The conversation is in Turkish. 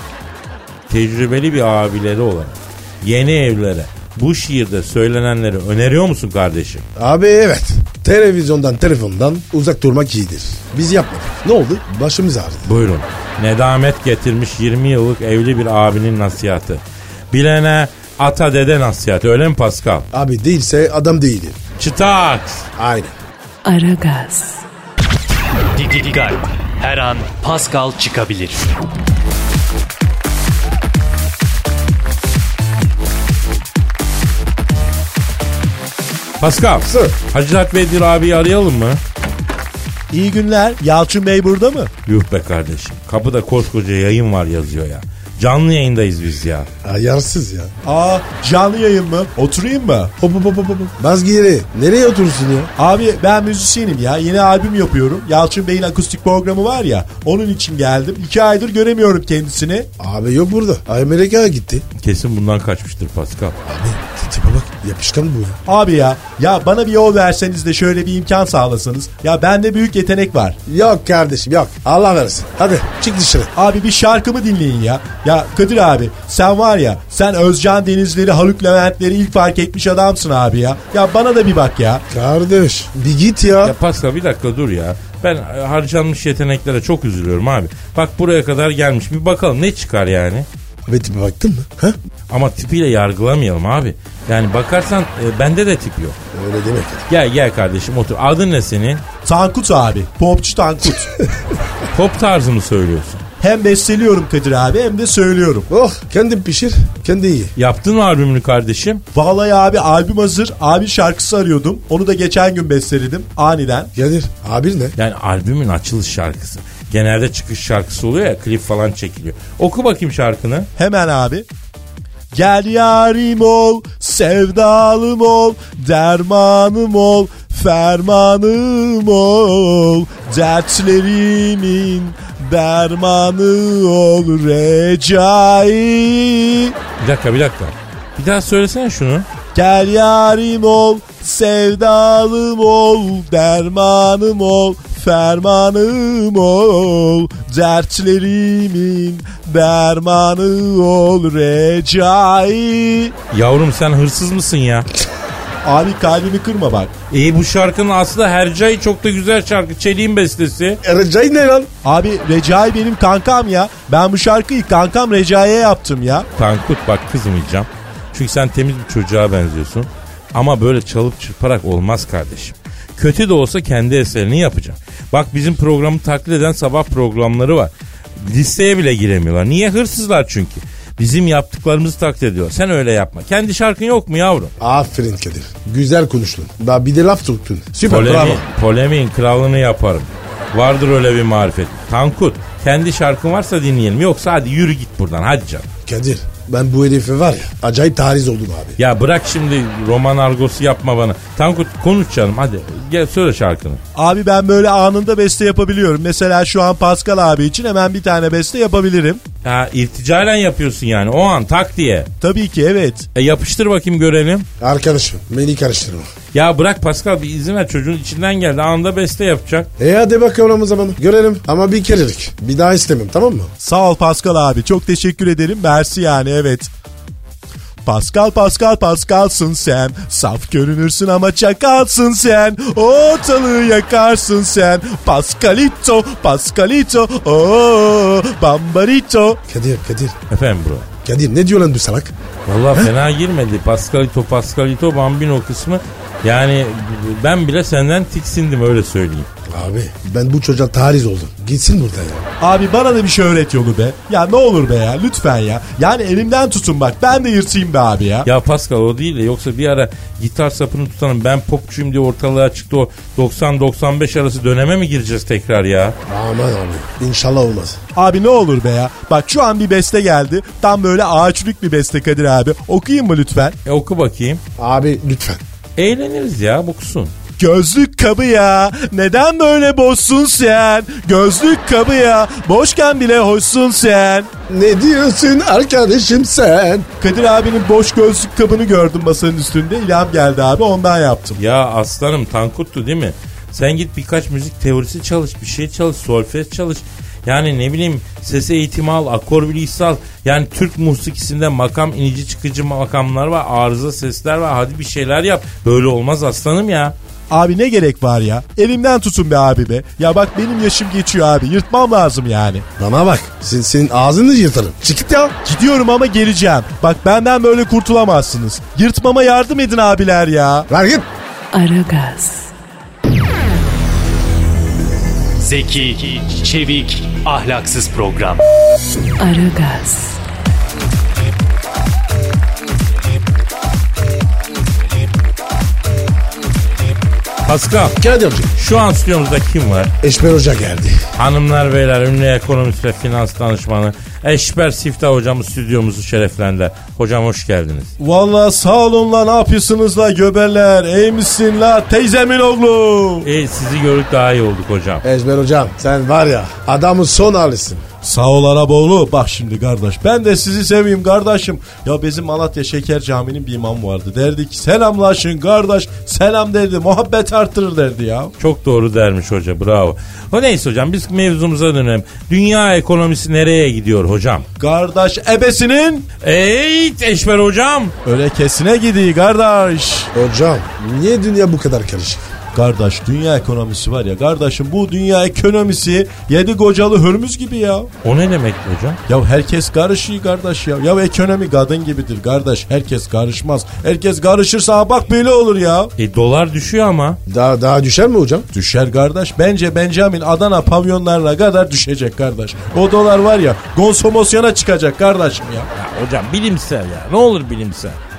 tecrübeli bir abileri olarak yeni evlere bu şiirde söylenenleri öneriyor musun kardeşim? Abi evet. Televizyondan telefondan uzak durmak iyidir. Biz yapmadık. Ne oldu? Başımız ağrıdı. Buyurun. Nedamet getirmiş 20 yıllık evli bir abinin nasihatı. Bilene ata dede nasihatı öyle mi Pascal? Abi değilse adam değildir. Çıtaks. Aynen. Aragaz, Didi Dikkat. Her an Pascal çıkabilir. Pascal. Sir. Hacı Dert Vedir abiyi arayalım mı? İyi günler. Yalçın Bey burada mı? Yuh be kardeşim. Kapıda koskoca yayın var yazıyor ya. Canlı yayındayız biz ya. Ayarsız ya. Aa canlı yayın mı? Oturayım mı? Hop hop hop hop. hop. Baz geri. Nereye oturursun ya? Abi ben müzisyenim ya. Yeni albüm yapıyorum. Yalçın Bey'in akustik programı var ya. Onun için geldim. İki aydır göremiyorum kendisini. Abi yok burada. Amerika'ya gitti. Kesin bundan kaçmıştır Pascal. Abi tipe bak. Yapışkan bu ya. Abi ya. Ya bana bir yol verseniz de şöyle bir imkan sağlasanız. Ya bende büyük yetenek var. Yok kardeşim yok. Allah versin. Hadi çık dışarı. Abi bir şarkımı dinleyin ya. Ya Kadir abi sen var ya sen Özcan Denizleri, Haluk Leventleri ilk fark etmiş adamsın abi ya. Ya bana da bir bak ya. Kardeş bir git ya. Ya Pascal bir dakika dur ya. Ben e, harcanmış yeteneklere çok üzülüyorum abi. Bak buraya kadar gelmiş. Bir bakalım ne çıkar yani. Ve tipe baktın mı? Ha? Ama tipiyle yargılamayalım abi. Yani bakarsan e, bende de tip yok. Öyle demek. Gel gel kardeşim otur. Adın ne senin? Tankut abi. Popçu Tankut. Pop tarzı mı söylüyorsun? hem besteliyorum Kadir abi hem de söylüyorum. Oh kendin pişir. Kendi iyi. Yaptın mı albümünü kardeşim? Vallahi abi albüm hazır. Abi şarkısı arıyordum. Onu da geçen gün besteledim aniden. Kadir abi ne? Yani albümün açılış şarkısı. Genelde çıkış şarkısı oluyor ya klip falan çekiliyor. Oku bakayım şarkını. Hemen abi. Gel yarim ol, sevdalım ol, dermanım ol, fermanım ol. Dertlerimin dermanı ol Recai. Bir dakika bir dakika. Bir daha söylesene şunu. Gel yarim ol, sevdalım ol, dermanım ol, fermanım ol, dertlerimin dermanı ol Recai. Yavrum sen hırsız mısın ya? Abi kalbimi kırma bak. E bu şarkının aslında Hercai çok da güzel şarkı. Çelik'in bestesi. E, Recai ne lan? Abi Recai benim kankam ya. Ben bu şarkıyı kankam Recai'ye yaptım ya. Tankut bak kızmayacağım. Çünkü sen temiz bir çocuğa benziyorsun. Ama böyle çalıp çırparak olmaz kardeşim. Kötü de olsa kendi eserini yapacağım. Bak bizim programı taklit eden sabah programları var. Listeye bile giremiyorlar. Niye? Hırsızlar çünkü. Bizim yaptıklarımızı taklit ediyor. Sen öyle yapma. Kendi şarkın yok mu yavrum? Aferin Kadir. Güzel konuştun. Daha bir de laf tuttun. Süper bravo. Polemi, polemiğin kralını yaparım. Vardır öyle bir marifet. Tankut kendi şarkın varsa dinleyelim. Yoksa hadi yürü git buradan hadi canım. Kadir ben bu herife var ya acayip tariz oldum abi. Ya bırak şimdi roman argosu yapma bana. Tankut konuş canım hadi. Gel söyle şarkını. Abi ben böyle anında beste yapabiliyorum. Mesela şu an Pascal abi için hemen bir tane beste yapabilirim. Ha irticalen yapıyorsun yani o an tak diye. Tabii ki evet. E yapıştır bakayım görelim. Arkadaşım beni karıştırma. Ya bırak Pascal bir izin ver çocuğun içinden geldi. Anında beste yapacak. E hadi bakalım o zaman. Görelim ama bir kerelik. Bir daha istemem tamam mı? Sağ ol Pascal abi. Çok teşekkür ederim. Mersi yani evet. Pascal Pascal Pascal'sın sen Saf görünürsün ama çakalsın sen Ortalığı yakarsın sen Pascalito Pascalito ooo Bambarito Kadir Kadir. Efendim bro. Kadir ne diyor lan bu salak? Vallahi fena girmedi. Pascalito Pascalito Bambino kısmı. Yani ben bile senden tiksindim öyle söyleyeyim. Abi ben bu çocuğa tariz oldum. Gitsin buradan ya. Abi bana da bir şöhret yolu be Ya ne olur be ya lütfen ya Yani elimden tutun bak ben de yırtayım be abi ya Ya Pascal o değil de yoksa bir ara gitar sapını tutanım ben popçuyum diye ortalığa çıktı o 90-95 arası döneme mi gireceğiz tekrar ya? Aman abi. İnşallah olmaz. Abi ne olur be ya. Bak şu an bir beste geldi. Tam böyle ağaçlık bir beste Kadir abi. Okuyayım mı lütfen? E oku bakayım. Abi lütfen. Eğleniriz ya boksun. Gözlük kabı ya. Neden böyle boşsun sen? Gözlük kabı ya. Boşken bile hoşsun sen. Ne diyorsun arkadaşım sen? Kadir abinin boş gözlük kabını gördüm masanın üstünde. İlham geldi abi ondan yaptım. Ya aslanım Tankut'tu değil mi? Sen git birkaç müzik teorisi çalış, bir şey çalış, solfej çalış. Yani ne bileyim sese eğitimi al, akor bilgisi al. Yani Türk musikisinde makam inici çıkıcı makamlar var, arıza sesler var. Hadi bir şeyler yap. Böyle olmaz aslanım ya. Abi ne gerek var ya? Elimden tutun be abi be. Ya bak benim yaşım geçiyor abi. Yırtmam lazım yani. Bana bak. Sen, senin ağzını yırtarım. Çık git ya. Gidiyorum ama geleceğim. Bak benden böyle kurtulamazsınız. Yırtmama yardım edin abiler ya. Ver git. Aragaz, Zeki, çevik, ahlaksız program. Aragaz, Pascal, Kadir'cim. şu an stüdyomuzda kim var? Eşber Hoca geldi. Hanımlar beyler ünlü ekonomist ve finans danışmanı Eşber Siftah hocamız stüdyomuzu şereflendi. Hocam hoş geldiniz. Vallahi sağ olun la ne yapıyorsunuz la göberler. İyi misin la teyzemin oğlu. E, sizi gördük daha iyi olduk hocam. Eşber Hocam sen var ya adamın son halisin. Sağ ol Araboğlu. Bak şimdi kardeş ben de sizi seveyim kardeşim. Ya bizim Malatya Şeker Camii'nin bir imamı vardı. Derdi ki selamlaşın kardeş. Selam derdi muhabbet artırır derdi ya. Çok doğru dermiş hoca bravo. O neyse hocam biz mevzumuza dönelim. Dünya ekonomisi nereye gidiyor hocam? Kardeş ebesinin Ey Eşber hocam. öyle kesine gidiyor kardeş. Hocam niye dünya bu kadar karışık? Kardeş dünya ekonomisi var ya kardeşim bu dünya ekonomisi yedi kocalı hürmüz gibi ya. O ne demek hocam? Ya herkes karışıyor kardeş ya. Ya ekonomi kadın gibidir kardeş. Herkes karışmaz. Herkes karışırsa ha bak böyle olur ya. E dolar düşüyor ama. Daha, daha düşer mi hocam? Düşer kardeş. Bence Benjamin Adana pavyonlarına kadar düşecek kardeş. O dolar var ya konsomasyona çıkacak kardeşim ya. Ya hocam bilimsel ya ne olur bilimsel.